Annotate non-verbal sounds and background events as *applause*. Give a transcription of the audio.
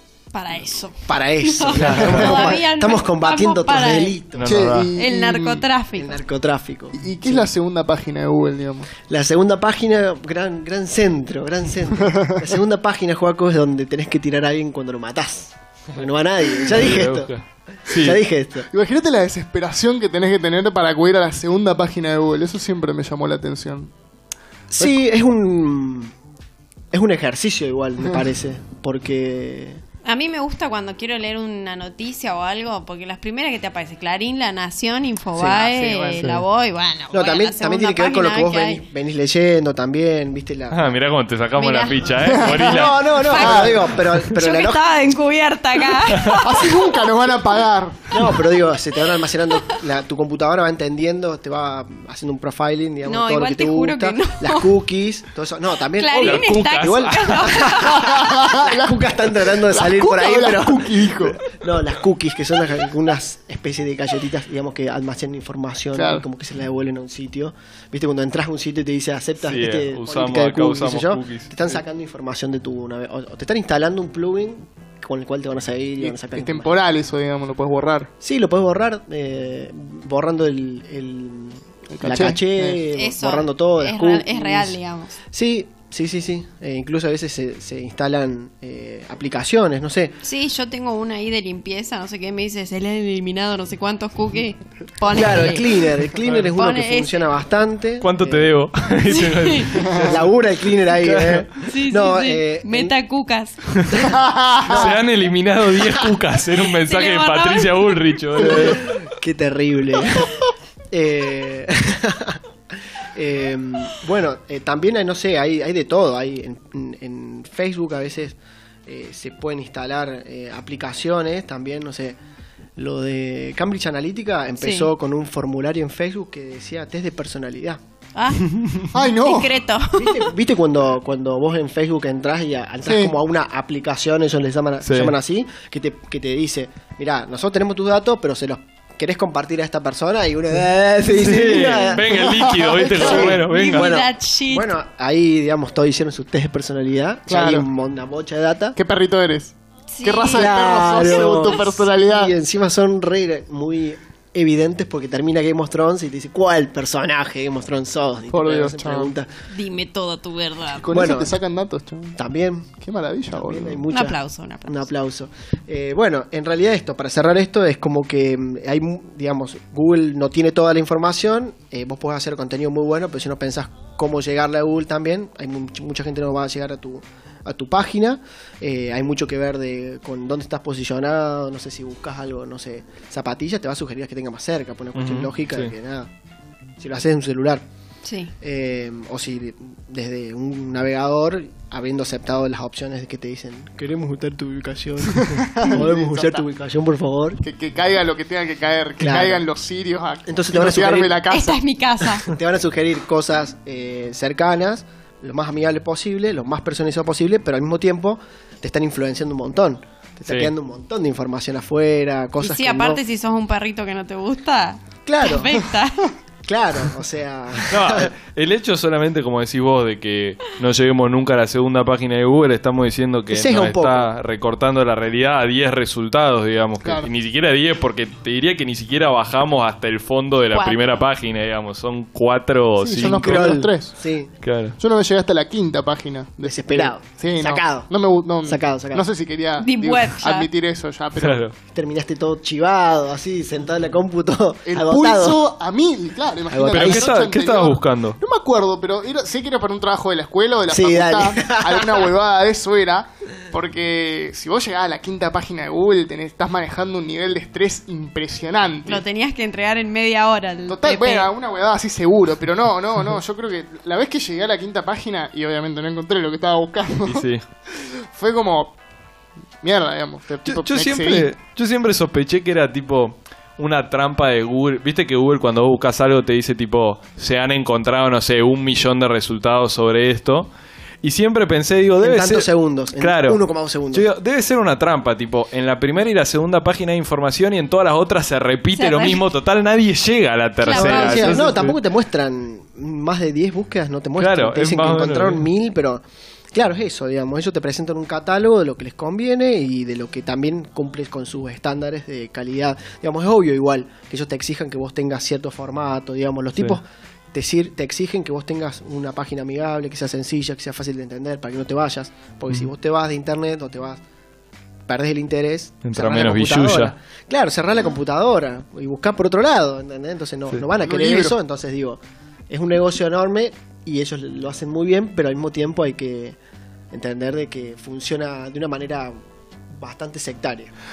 para eso. para eso. Estamos Todavía comba- no estamos estamos combatiendo otros para delitos. No, no, no. El narcotráfico. Mm, El narcotráfico. ¿Y y qué es la segunda página de Google, digamos? La segunda página, gran, gran centro, *laughs* gran centro. La segunda página, Joaco, es donde tenés que tirar a alguien cuando lo matás. Porque no va nadie. Ya dije esto. Sí. Ya dije esto. Imagínate la desesperación que tenés que tener para acudir a la segunda página de Google. Eso siempre me llamó la atención. Sí, es un. Es un ejercicio igual, me parece. Porque. A mí me gusta cuando quiero leer una noticia o algo, porque las primeras que te aparecen, Clarín, La Nación, Infobae, ah, Sí, sí, bueno, sí. La Voy, bueno. voy a No, la también, también segunda tiene que ver con lo que página vos hay. venís, venís leyendo también, viste la. Ah, mirá cómo te sacamos Mirá. la ficha, ¿eh? Gorila. *laughs* No, no, no, Fact. no, digo, pero, pero Yo la que lógica- estaba encubierta *laughs* *laughs* acá. Así nunca nos van a pagar. *laughs* No, pero digo, se te van almacenando, la- tu computadora va entendiendo, te va haciendo un profiling, digamos, No, todo lo igual que te, te juro gusta, que no. las cookies, todo eso. No, también Clarín Las está cucas. Igual- las cucas están tratando de salir por ahí, cucas o las pero. cookies, dijo? No, las cookies, que son las- unas especies de galletitas, digamos, que almacenan información Claro. y como que se la devuelven a un sitio. Viste, cuando entras a un sitio y te dice aceptas Sí, este, eh, usamos política de acá, cookies, qué usamos sé yo, cookies. te están sacando información de tu nave- o, o te están instalando un plugin con el cual te van a seguir y van a sacar Es información. temporal eso, digamos, lo puedes *laughs* borrar. Sí, lo puedes borrar eh, borrando el, el- El la caché. *laughs* caché, Eso borrando todo, las es, real- cookies. es real, digamos. Sí, sí, sí, sí. Eh, incluso a veces se, se instalan eh, aplicaciones, no sé. Sí, yo tengo una ahí de limpieza, no sé qué, me dice, se le han eliminado no sé cuántos cookies. Pone Claro, el ahí. *laughs* cleaner. El cleaner es uno Pone que funciona bastante. ¿Cuánto te Eh, debo? *laughs* Labura el cleaner ahí, ¿eh? Sí, No, sí, sí. eh, Meta cucas. Se han eliminado 10 cucas. Era un mensaje le de borraron. Patricia Bullrich. boludo. *laughs* Qué terrible. *laughs* Eh, *laughs* eh, bueno, eh, también hay, no sé, hay, hay de todo. Hay en, en Facebook a veces eh, se pueden instalar eh, aplicaciones también, no sé. Lo de Cambridge Analytica empezó Sí. con un formulario en Facebook que decía test de personalidad. Ah, ¡Ay, no! *laughs* discreto. ¿Viste, viste cuando, cuando vos en Facebook entras y a- entras Sí. como a una aplicación, eso les llaman, Sí. llaman así, que te, que te dice, mirá, nosotros tenemos tus datos, pero se los querés compartir a esta persona y uno... "Eh, sí, sí, Sí, mira". venga el líquido, viste, Sí. como bueno, venga. Bueno, Bueno, that shit. Bueno, ahí, digamos, todos hicieron sus test de personalidad, ya hay Claro. un mon- una bocha de data. ¿Qué perrito eres? Sí. ¿Qué raza de perro sos según tu personalidad? Y encima son re, muy evidentes porque termina Game of Thrones y te dice, ¿cuál personaje de Game of Thrones sos? Y te Por Dios, hacen chavo. preguntas. Dime toda tu verdad. Con Bueno. eso te sacan datos, chaval. También Qué maravilla, También boludo. hay Un muchas- aplauso, un aplauso. Un aplauso. Eh, bueno, en realidad esto, para cerrar esto, es como que mm, hay, mu- digamos, Google no tiene toda la información, eh, vos podés hacer contenido muy bueno, pero si no pensás cómo llegarle a Google también, hay much- mucha gente no va a llegar a tu a tu página, Eh, hay mucho que ver de con dónde estás posicionado, no sé si buscas algo, no sé, zapatillas, te va a sugerir las que tenga más cerca, por una cuestión Ujú, lógica de sí. que nada, si lo haces en un celular. Sí. eh, o si desde un navegador, habiendo aceptado las opciones que te dicen, queremos usar tu *laughs* ubicación, podemos usar tu ubicación por favor. Que, que caiga lo que tenga que caer, que Claro. caigan los sirios a Entonces te van a sugerir- financiarme la casa. Esta es *laughs* mi casa. Te van a sugerir cosas eh, cercanas, lo más amigable posible, lo más personalizado posible, pero al mismo tiempo te están influenciando un montón. Te está Sí. quedando un montón de información afuera, Y cosas sí, que no- aparte si sos un perrito que no te gusta, Claro, *laughs* te afecta. claro, o sea... No, el hecho solamente, como decís vos, de que no lleguemos nunca a la segunda página de Google, estamos diciendo que Te sesga nos un poco. está recortando la realidad a 10 resultados, digamos. que- Claro. y ni siquiera 10, porque te diría que ni siquiera bajamos hasta el fondo de la Cuatro. primera página, digamos. Son 4 o Sí, son los 5. primeros tres. Sí, Claro. Yo no me llegué hasta la quinta página. de- este Desesperado. Sí, no. Sacado. No me gu- no- Sacado, sacado. No sé si quería Deep web ya. admitir eso ya, pero. Claro. terminaste todo chivado, así, sentado en la cómputo, El agotado. pulso a mil, claro, imagínate. ¿Pero las qué, ocho está- qué estabas anteriores. buscando? No me acuerdo, pero era- sé que era para un trabajo de la escuela o de la Sí, facultad. dale. *laughs* Alguna huevada de eso era. Porque si vos llegás a la quinta página de Google, tenés, estás manejando un nivel de estrés impresionante. Lo tenías que entregar en media hora. el Total, PP. bueno, una huevada así seguro, pero no, no, no. Yo creo que la vez que llegué a la quinta página, y obviamente no encontré lo que estaba buscando, Y sí. *laughs* fue como. Mierda, digamos. te- Yo, tipo, yo me siempre, excedí. yo siempre sospeché que era tipo una trampa de Google. Viste que Google cuando vos buscas algo te dice tipo, se han encontrado, no sé, un millón de resultados sobre esto. Y siempre pensé, digo, debe tantos ser... segundos, en claro. 1,2 segundos. Yo digo, debe ser una trampa, tipo, en la primera y la segunda página hay información y en todas las otras se repite Se lo re- mismo. Total, nadie llega a la tercera. No, Claro, o sea, Entonces, no, tampoco te muestran más de 10 búsquedas, no te muestran. Claro, te es dicen más que o menos encontraron lo mil, pero claro, es eso, digamos. Ellos te presentan un catálogo de lo que les conviene y de lo que también cumple con sus estándares de calidad. Digamos, es obvio igual que ellos te exijan que vos tengas cierto formato, digamos. Los Sí. tipos te, sir- te exigen que vos tengas una página amigable, que sea sencilla, que sea fácil de entender, para que no te vayas. Porque si vos te vas de internet o te vas perdés el interés. Entra cerrás la menos computadora. billulla. Claro, cerrar la computadora y buscar por otro lado, ¿entendés? Entonces no, Sí. no van a Un querer libro. eso, entonces digo, es un negocio enorme y ellos lo hacen muy bien, pero al mismo tiempo hay que entender de que funciona de una manera bastante sectaria.